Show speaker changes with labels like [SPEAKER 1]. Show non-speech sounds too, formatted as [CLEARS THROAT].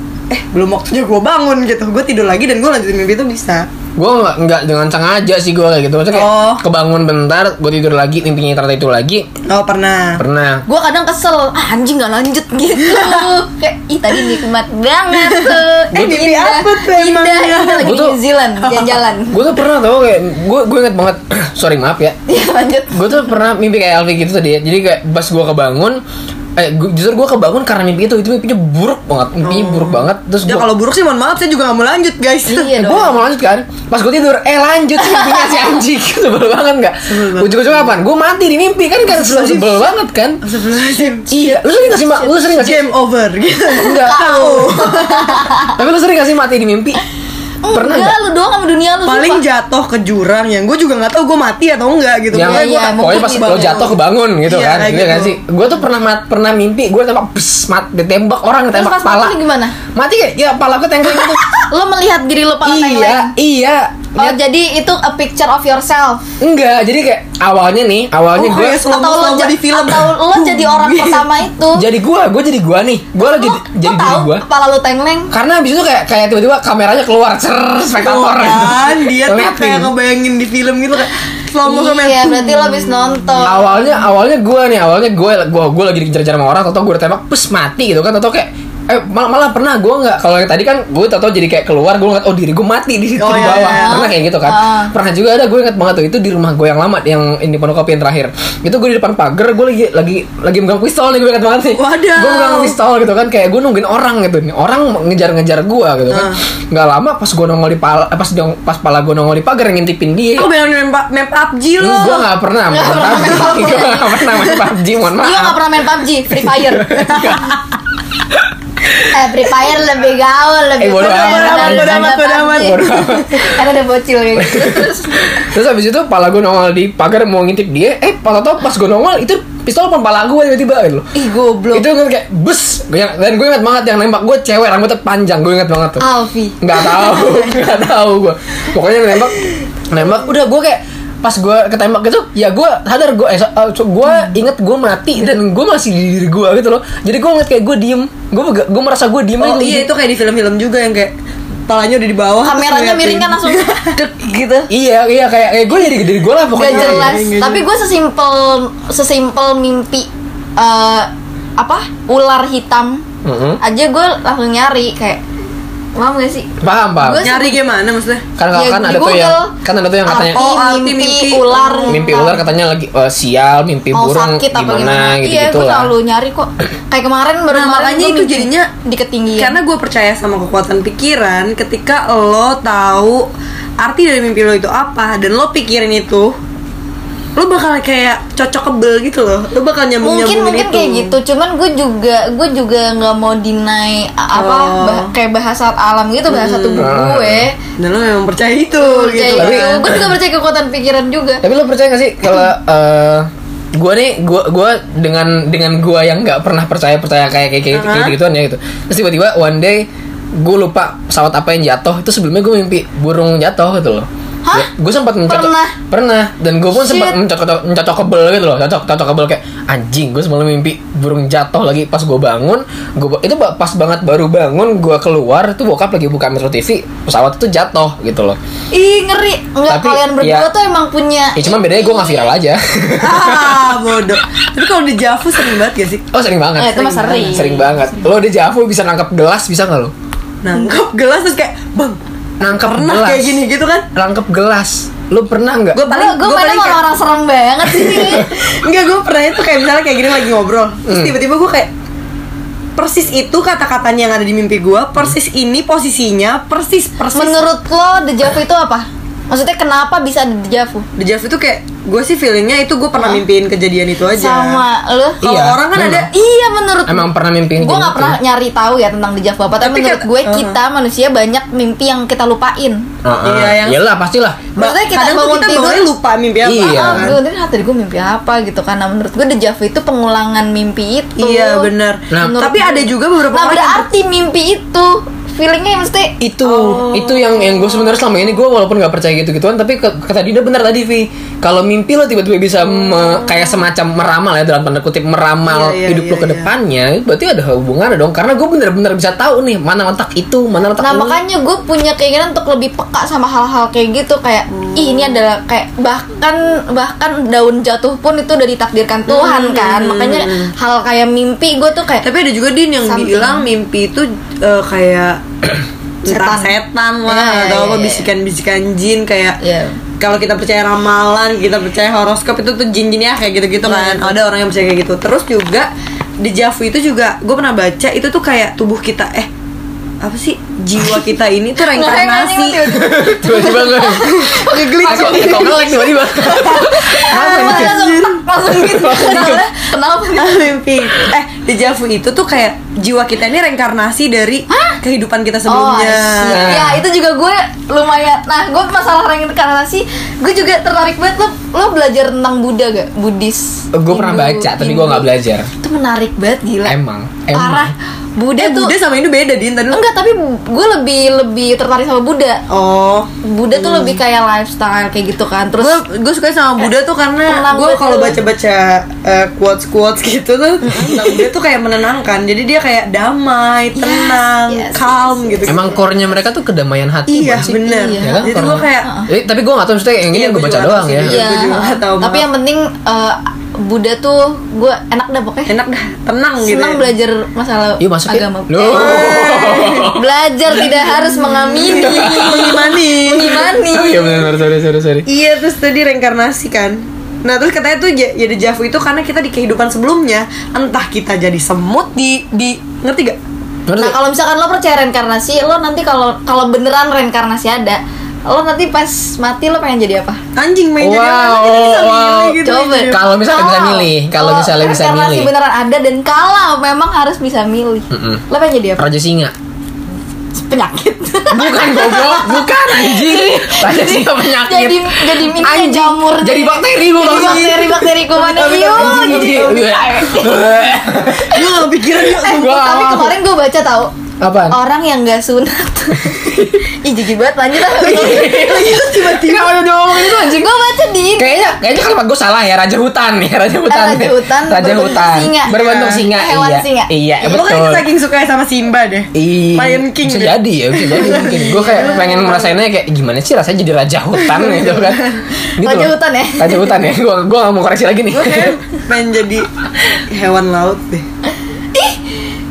[SPEAKER 1] eh belum waktunya gue bangun gitu gue tidur lagi dan gue lanjutin mimpi itu bisa
[SPEAKER 2] Gue gak, nggak dengan sengaja sih gue kayak gitu. Maksudnya kayak
[SPEAKER 1] Oh.
[SPEAKER 2] kebangun bentar, gue tidur lagi, mimpinya ternyata itu lagi.
[SPEAKER 1] oh pernah
[SPEAKER 3] Nah.
[SPEAKER 2] Pernah.
[SPEAKER 3] Gue kadang kesel, ah, anjing gak lanjut gitu. [LAUGHS] Kayak, ih tadi nikmat banget tuh. [LAUGHS]
[SPEAKER 1] Eh, mimpi
[SPEAKER 3] Indah,
[SPEAKER 1] apa tuh
[SPEAKER 3] Indah,
[SPEAKER 1] emangnya?
[SPEAKER 3] indah lagi
[SPEAKER 2] Gua
[SPEAKER 3] di
[SPEAKER 2] tuh-
[SPEAKER 3] New Zealand, [LAUGHS] jalan-jalan.
[SPEAKER 2] Gue tuh pernah tau kayak gue gue inget banget. [CLEARS THROAT] Sorry maaf ya.
[SPEAKER 3] Ya lanjut.
[SPEAKER 2] Gue tuh pernah mimpi kayak Alfi gitu tadi ya. Jadi kayak pas gue kebangun, eh gua, justru gue kebangun karena mimpi itu. Itu mimpinya buruk banget. Mimpinya buruk banget. Terus
[SPEAKER 1] ya kalau buruk sih mohon maaf saya juga gak mau lanjut guys.
[SPEAKER 3] Iya
[SPEAKER 2] gue gak mau lanjut kan Pas gue tidur Eh lanjut mimpinya si anjing. [LAUGHS] Sebel banget gak
[SPEAKER 1] banget.
[SPEAKER 2] Ujung-ujungnya apaan? Gue mati di mimpi Kan? Kan sebel, sebel banget kan? Iya. Lu sering gak sih Mak? Lu sering gak sih?
[SPEAKER 1] Game over. Gitu
[SPEAKER 2] Enggak [LAUGHS] Tapi lu sering gak sih mati di mimpi Pernah
[SPEAKER 3] Enggak,
[SPEAKER 2] gak
[SPEAKER 3] lu doang sama dunia lu
[SPEAKER 1] paling
[SPEAKER 3] sumpah.
[SPEAKER 1] jatuh ke jurang yang gue juga nggak tahu gue mati atau enggak gitu
[SPEAKER 2] yang
[SPEAKER 1] Pokoknya
[SPEAKER 3] iya,
[SPEAKER 2] pokoknya pas lo jatuh kebangun gitu
[SPEAKER 1] Iya,
[SPEAKER 2] kan Iya kan
[SPEAKER 1] gitu.
[SPEAKER 2] sih gue tuh pernah mat, pernah mimpi gue tembak pes mat ditembak orang
[SPEAKER 3] pas
[SPEAKER 2] kepala
[SPEAKER 3] mati gimana?
[SPEAKER 2] mati kayak ya kepala gue tengkleng gitu [LAUGHS]
[SPEAKER 3] Lo melihat diri lo pala
[SPEAKER 2] iya iya
[SPEAKER 3] Oh, jadi itu a picture of yourself.
[SPEAKER 2] enggak jadi kayak awalnya nih awalnya
[SPEAKER 1] Oh,
[SPEAKER 2] gue
[SPEAKER 1] slow-
[SPEAKER 3] atau lo
[SPEAKER 1] slow-mo
[SPEAKER 3] ja-
[SPEAKER 1] di film.
[SPEAKER 3] atau lo jadi orang pertama itu. [LAUGHS]
[SPEAKER 2] jadi gue gue jadi gue nih gue lagi jadi gue
[SPEAKER 3] kepala lo tengleng.
[SPEAKER 2] karena abis itu kayak kayak tiba-tiba kameranya keluar cer spektator
[SPEAKER 1] kan dia tuh kayak ngebayangin di film gitu kayak slow mo sama
[SPEAKER 3] Iya, berarti lo habis nonton.
[SPEAKER 2] awalnya awalnya gue nih awalnya gue gue gue lagi dikejar-kejar sama orang atau gue ditembak pus mati gitu kan atau kayak eh malah, malah pernah gue nggak kalau yang tadi kan gue tau jadi kayak keluar gue ngeliat oh diri gue mati di situ
[SPEAKER 1] Oh,
[SPEAKER 2] di
[SPEAKER 1] iya,
[SPEAKER 2] bawah
[SPEAKER 1] iya.
[SPEAKER 2] pernah kayak gitu kan
[SPEAKER 3] Ah.
[SPEAKER 2] pernah juga ada gue inget banget tuh itu di rumah gue yang lama yang ini Pondokopi yang terakhir itu gue di depan pagar gue lagi lagi lagi megang pistol nih gue inget banget nih
[SPEAKER 1] Wadaw.
[SPEAKER 2] gue megang pistol gitu kan kayak gue nungguin orang gitu nih orang ngejar-ngejar gue gitu kan
[SPEAKER 1] Ah.
[SPEAKER 2] nggak lama pas gue nongol di pala eh, pas dong- pas pala gue nongol di pagar ngintipin dia
[SPEAKER 1] Aku bayangin main, main PUBG lo
[SPEAKER 2] gue gak pernah main
[SPEAKER 3] Nggak pernah main
[SPEAKER 2] PUBG. [LAUGHS] Gue gak pernah main PUBG Mohon
[SPEAKER 3] Lo gak
[SPEAKER 2] maaf
[SPEAKER 3] pernah main PUBG, Free Fire. [LAUGHS] eh, Free Fire lebih gaul, lebih
[SPEAKER 2] Eh, bodo amat,
[SPEAKER 1] bodo amat, bodo amat.
[SPEAKER 2] Bodo amat.
[SPEAKER 3] Kan ada bocil kayak gitu. Terus
[SPEAKER 2] Terus abis itu pala gue nongol di pagar mau ngintip dia Eh pas tau pas gue nongol itu pistol depan pala gue tiba-tiba gitu loh
[SPEAKER 3] ih goblok.
[SPEAKER 2] Itu gue kayak bus Yang- Dan gue ingat banget yang nembak gue cewek rambutnya panjang Gue ingat banget tuh
[SPEAKER 3] Alfi.
[SPEAKER 2] Nggak tahu [LAUGHS] Nggak tahu gue Pokoknya nembak Nembak udah gue kayak pas gue ketembak gitu ya gue sadar gue eh, so- eh, gue inget gue mati dan gue masih di diri gue gitu loh jadi gue ngeliat kayak gue diem gue gue merasa gue diem
[SPEAKER 1] Oh
[SPEAKER 2] aja
[SPEAKER 1] iya
[SPEAKER 2] gitu.
[SPEAKER 1] itu kayak di film-film juga yang kayak kepalanya udah di bawah
[SPEAKER 3] kameranya miring kan langsung [LAUGHS] dek gitu
[SPEAKER 2] Iya, iya kayak eh gue jadi dari gue lah
[SPEAKER 3] gak
[SPEAKER 2] pokoknya.
[SPEAKER 3] jelas
[SPEAKER 1] Iya, iya.
[SPEAKER 3] tapi gue sesimpel sesimpel mimpi eh, apa ular hitam
[SPEAKER 2] Mm-mm.
[SPEAKER 3] aja gue langsung nyari kayak paham gak sih?
[SPEAKER 2] Paham, paham.
[SPEAKER 3] Gua
[SPEAKER 1] nyari gimana maksudnya?
[SPEAKER 2] Kan
[SPEAKER 3] Ya,
[SPEAKER 2] kan ada tuh yang kan ada tuh yang katanya
[SPEAKER 1] Oh,
[SPEAKER 3] arti mimpi,
[SPEAKER 1] mimpi.
[SPEAKER 3] ular
[SPEAKER 2] mimpi
[SPEAKER 3] hitam.
[SPEAKER 2] ular katanya lagi eh, sial, mimpi
[SPEAKER 3] mau
[SPEAKER 2] burung
[SPEAKER 3] sakit apa
[SPEAKER 2] gimana,
[SPEAKER 3] gimana?
[SPEAKER 2] gitu
[SPEAKER 3] iya gue selalu nyari kok. Kayak kemarin baru
[SPEAKER 1] Nah,
[SPEAKER 3] kemarin
[SPEAKER 1] makanya itu
[SPEAKER 3] mimpi
[SPEAKER 1] jadinya
[SPEAKER 3] di ketinggian.
[SPEAKER 1] karena gue percaya sama kekuatan pikiran ketika lo tahu arti dari mimpi lo itu apa dan lo pikirin itu lo bakal kayak cocok kebel gitu loh lo bakal nyambung
[SPEAKER 3] mungkin
[SPEAKER 1] nyambungin
[SPEAKER 3] mungkin
[SPEAKER 1] itu
[SPEAKER 3] kayak gitu cuman gue juga gue juga nggak mau deny apa
[SPEAKER 1] Oh.
[SPEAKER 3] bah- kayak bahasa alam gitu bahasa tubuh
[SPEAKER 2] Ah.
[SPEAKER 3] gue
[SPEAKER 1] dan lo memang percaya itu gitu
[SPEAKER 3] Percaya
[SPEAKER 2] Tapi-
[SPEAKER 3] gitu. gue juga percaya kekuatan pikiran juga
[SPEAKER 2] Tapi lo percaya gak sih kalau eh gue nih gue gue dengan dengan gue yang nggak pernah percaya percaya kayak kayak kayak
[SPEAKER 1] Uh-huh.
[SPEAKER 2] gitu gituan ya gitu. Terus tiba-tiba one day gue lupa pesawat apa yang jatuh itu sebelumnya gue mimpi burung jatuh gitu loh.
[SPEAKER 3] Hah?
[SPEAKER 2] gue sempat mencocok
[SPEAKER 3] Pernah?
[SPEAKER 2] pernah. Dan gue pun sempat
[SPEAKER 3] Shit.
[SPEAKER 2] mencocok mencocokable gitu loh. Cocok cocokable kayak anjing gue semalam mimpi burung jatuh lagi pas gue bangun gue itu pas banget baru bangun gue keluar itu bokap lagi buka metro TV pesawat itu jatuh gitu loh.
[SPEAKER 3] Ih ngeri. Nggak
[SPEAKER 2] Tapi,
[SPEAKER 3] kalian berdua
[SPEAKER 2] ya-
[SPEAKER 3] tuh emang punya
[SPEAKER 2] ya cuman bedanya gue nggak viral aja.
[SPEAKER 1] Ah [LAUGHS] bodoh. Tapi kalau di Javu sering banget gak sih?
[SPEAKER 2] Oh sering banget.
[SPEAKER 3] Eh, itu mah sering.
[SPEAKER 2] sering. banget. Lo di Javu bisa nangkap gelas bisa nggak lo?
[SPEAKER 1] Nangkep gelas terus kayak bang
[SPEAKER 2] nangkap
[SPEAKER 1] pernah
[SPEAKER 2] gelas.
[SPEAKER 1] kayak gini gitu kan?
[SPEAKER 2] Nangkap gelas. Lo pernah nggak?
[SPEAKER 1] Gue paling
[SPEAKER 3] gue
[SPEAKER 1] paling
[SPEAKER 3] sama
[SPEAKER 1] kayak
[SPEAKER 3] orang serem banget sih. [LAUGHS]
[SPEAKER 1] Enggak, gue pernah itu kayak misalnya kayak gini lagi ngobrol. Terus
[SPEAKER 2] Hmm.
[SPEAKER 1] tiba-tiba gue kayak Persis itu kata-katanya yang ada di mimpi gue Persis ini posisinya Persis, persis
[SPEAKER 3] menurut lo dejavu itu apa maksudnya kenapa bisa ada dejavu
[SPEAKER 1] The Jav itu kayak Gue sih feelingnya itu gue pernah
[SPEAKER 3] Hah?
[SPEAKER 1] mimpiin kejadian itu aja
[SPEAKER 3] sama lo
[SPEAKER 1] Kalau
[SPEAKER 2] Iya,
[SPEAKER 1] orang kan
[SPEAKER 2] memang.
[SPEAKER 1] ada
[SPEAKER 3] iya menurut
[SPEAKER 2] emang pernah mimpiin
[SPEAKER 3] gue nggak
[SPEAKER 2] gitu?
[SPEAKER 3] pernah nyari tahu ya tentang dejavu apa tapi,
[SPEAKER 1] Tapi
[SPEAKER 3] menurut gue
[SPEAKER 1] uh-huh.
[SPEAKER 3] kita manusia banyak mimpi yang kita lupain
[SPEAKER 2] Heeh.
[SPEAKER 1] Iya, yang-
[SPEAKER 2] Iyalah pastilah
[SPEAKER 3] Maksudnya kita
[SPEAKER 1] Kadang
[SPEAKER 3] bangun
[SPEAKER 1] kita
[SPEAKER 3] tidur-
[SPEAKER 1] lupa mimpi apa
[SPEAKER 2] Iya.
[SPEAKER 3] ah, gue tadi tadi gue mimpi apa gitu karena menurut gue dejavu itu pengulangan mimpi itu
[SPEAKER 1] Iya bener
[SPEAKER 2] Nah,
[SPEAKER 3] Menurut
[SPEAKER 1] Tapi
[SPEAKER 3] gue.
[SPEAKER 1] ada juga beberapa
[SPEAKER 3] nah berarti mimpi itu feelingnya mesti
[SPEAKER 2] itu
[SPEAKER 1] Oh.
[SPEAKER 2] itu yang yang gue sebenarnya selama ini gue walaupun nggak percaya gitu gituan tapi kata Dinda benar tadi Vi kalau mimpi lo tiba-tiba bisa me- kayak semacam meramal ya dalam tanda kutip meramal
[SPEAKER 1] iya,
[SPEAKER 2] hidup lo
[SPEAKER 1] iya,
[SPEAKER 2] ke
[SPEAKER 1] iya.
[SPEAKER 2] depannya berarti ada hubungannya dong karena gue bener-bener bisa tahu nih mana letak itu mana letak
[SPEAKER 3] Nah
[SPEAKER 2] ini.
[SPEAKER 3] makanya gue punya keinginan untuk lebih peka sama hal-hal kayak gitu kayak ih ini adalah kayak bahkan bahkan daun jatuh pun itu udah ditakdirkan Tuhan kan makanya hal kayak mimpi gue tuh kayak
[SPEAKER 1] Tapi ada juga Din yang
[SPEAKER 3] Something.
[SPEAKER 1] bilang mimpi itu eh, kayak entah [CLEARS THROAT]
[SPEAKER 3] Setan.
[SPEAKER 1] setan lah
[SPEAKER 3] Iya,
[SPEAKER 1] atau
[SPEAKER 3] iya,
[SPEAKER 1] apa
[SPEAKER 3] iya.
[SPEAKER 1] bisikan-bisikan jin kayak
[SPEAKER 3] Iya.
[SPEAKER 1] kalau kita percaya ramalan, kita percaya horoskop itu tuh jin-jin ya kayak gitu-gitu
[SPEAKER 3] Iya,
[SPEAKER 1] kan. Ada orang yang percaya kayak gitu. Terus juga di Javu itu juga gue pernah baca itu tuh kayak tubuh kita eh apa sih jiwa kita ini tuh reinkarnasi.
[SPEAKER 2] tiba-tiba nggak
[SPEAKER 1] Ngeglitch
[SPEAKER 2] Aku
[SPEAKER 1] sendiri.
[SPEAKER 2] ngelek tiba-tiba [LAUGHS]
[SPEAKER 3] Kenapa langsung gitu Kenapa?
[SPEAKER 1] Mimpi eh di Javu itu tuh kayak jiwa kita ini reinkarnasi dari kehidupan kita
[SPEAKER 3] Oh,
[SPEAKER 1] sebelumnya
[SPEAKER 3] see. ya itu juga gue lumayan. Nah, gue masalah reinkarnasi, gue juga tertarik banget lo lo belajar tentang Buddha gak? Buddhis.
[SPEAKER 2] gue pernah baca tapi gue nggak belajar
[SPEAKER 3] Itu menarik banget gila.
[SPEAKER 2] emang emang
[SPEAKER 3] Parah. Buddha
[SPEAKER 1] eh
[SPEAKER 3] tuh
[SPEAKER 1] Buddha sama Hindu beda din tadi
[SPEAKER 3] enggak tapi gue lebih lebih tertarik sama Buddha.
[SPEAKER 1] oh.
[SPEAKER 3] Buddha tuh lebih kayak lifestyle kayak gitu kan. Terus
[SPEAKER 1] gue gue suka sama Buddha tuh karena gue kalau baca baca quotes quotes [LAUGHS] gitu tuh tentang Buddha tuh kayak menenangkan. Jadi dia kayak damai tenang
[SPEAKER 3] yes,
[SPEAKER 1] calm gitu.
[SPEAKER 2] Emang core-nya mereka tuh kedamaian hati
[SPEAKER 1] iya
[SPEAKER 2] sih?
[SPEAKER 1] bener.
[SPEAKER 3] Iya.
[SPEAKER 2] Ya kan,
[SPEAKER 1] jadi gue kayak
[SPEAKER 2] Eh, tapi gue gak tau maksudnya yang ini
[SPEAKER 1] Iya,
[SPEAKER 2] yang gue baca doang
[SPEAKER 1] ngerti
[SPEAKER 2] ya.
[SPEAKER 1] Sih.
[SPEAKER 3] Iya. Tapi yang penting eh, Buddha tuh gue enak dah pokoknya.
[SPEAKER 1] enak dah tenang gitu
[SPEAKER 3] Senang
[SPEAKER 1] ya.
[SPEAKER 3] belajar masalah
[SPEAKER 2] Yuk masukin
[SPEAKER 3] agama.
[SPEAKER 2] Loh. [LAUGHS]
[SPEAKER 3] Belajar tidak harus mengamini. [LAUGHS]
[SPEAKER 1] mengimani
[SPEAKER 3] Mengimani.
[SPEAKER 2] Oh iya benar sorry sorry sorry.
[SPEAKER 1] iya terus tadi reinkarnasi kan Nah terus katanya tuh ya ya dejavu itu karena kita di kehidupan sebelumnya entah kita jadi semut di di ngerti gak?
[SPEAKER 2] Ngerti?
[SPEAKER 3] Nah kalau misalkan lo percaya reinkarnasi, lo nanti kalau kalau beneran reinkarnasi ada, lo nanti pas mati lo pengen jadi apa?
[SPEAKER 1] Anjing main jadi
[SPEAKER 2] Wow,
[SPEAKER 1] apa? Kita bisa
[SPEAKER 2] wow.
[SPEAKER 1] milih gitu.
[SPEAKER 3] Coba.
[SPEAKER 2] Kalau misalnya bisa milih, kalau
[SPEAKER 3] lo
[SPEAKER 2] misalnya bisa milih.
[SPEAKER 3] beneran ada dan kalau memang harus bisa milih,
[SPEAKER 2] Mm-mm.
[SPEAKER 3] lo pengen jadi apa?
[SPEAKER 2] Raja singa.
[SPEAKER 3] Penyakit.
[SPEAKER 2] Bukan goblok, bukan anjing. Raja singa penyakit.
[SPEAKER 3] jadi jadi ini
[SPEAKER 2] Anjing.
[SPEAKER 3] jamur.
[SPEAKER 2] Jadi bakteri gua
[SPEAKER 3] Jadi bakteri bakteri kuman
[SPEAKER 1] Tapi-
[SPEAKER 3] iyo.
[SPEAKER 2] Anjing,
[SPEAKER 3] jadi-
[SPEAKER 2] iya.
[SPEAKER 1] Gue gak kepikiran yuk
[SPEAKER 3] Eh,
[SPEAKER 2] Gua
[SPEAKER 3] tapi kemarin gue baca tau
[SPEAKER 2] Apaan?
[SPEAKER 3] orang yang nggak sunat [LAUGHS] ih jijik banget lanjut lah
[SPEAKER 2] Tiba-tiba ada ngomongin itu anjing.
[SPEAKER 3] gue baca di ini
[SPEAKER 2] Kayaknya kayaknya kalimat gue salah ya Raja Hutan nih Raja Hutan.
[SPEAKER 3] Raja Hutan
[SPEAKER 2] Raja Hutan.
[SPEAKER 3] singa.
[SPEAKER 2] Berbentuk
[SPEAKER 1] Iya.
[SPEAKER 2] singa.
[SPEAKER 3] Hewan
[SPEAKER 2] iya.
[SPEAKER 3] singa.
[SPEAKER 2] Iya,
[SPEAKER 1] Lo
[SPEAKER 2] betul.
[SPEAKER 1] kan saking suka sama Simba deh.
[SPEAKER 2] Iya,
[SPEAKER 1] Lion King
[SPEAKER 2] bisa jadi ya, bisa jadi mungkin. Gue kayak pengen ngerasainnya kayak gimana sih rasanya jadi raja hutan [LAUGHS] gitu kan. Gitu
[SPEAKER 3] Raja hutan ya?
[SPEAKER 2] Raja hutan ya. Gue gue gak mau koreksi lagi nih.
[SPEAKER 1] Gue kayak pengen jadi [LAUGHS] hewan laut deh.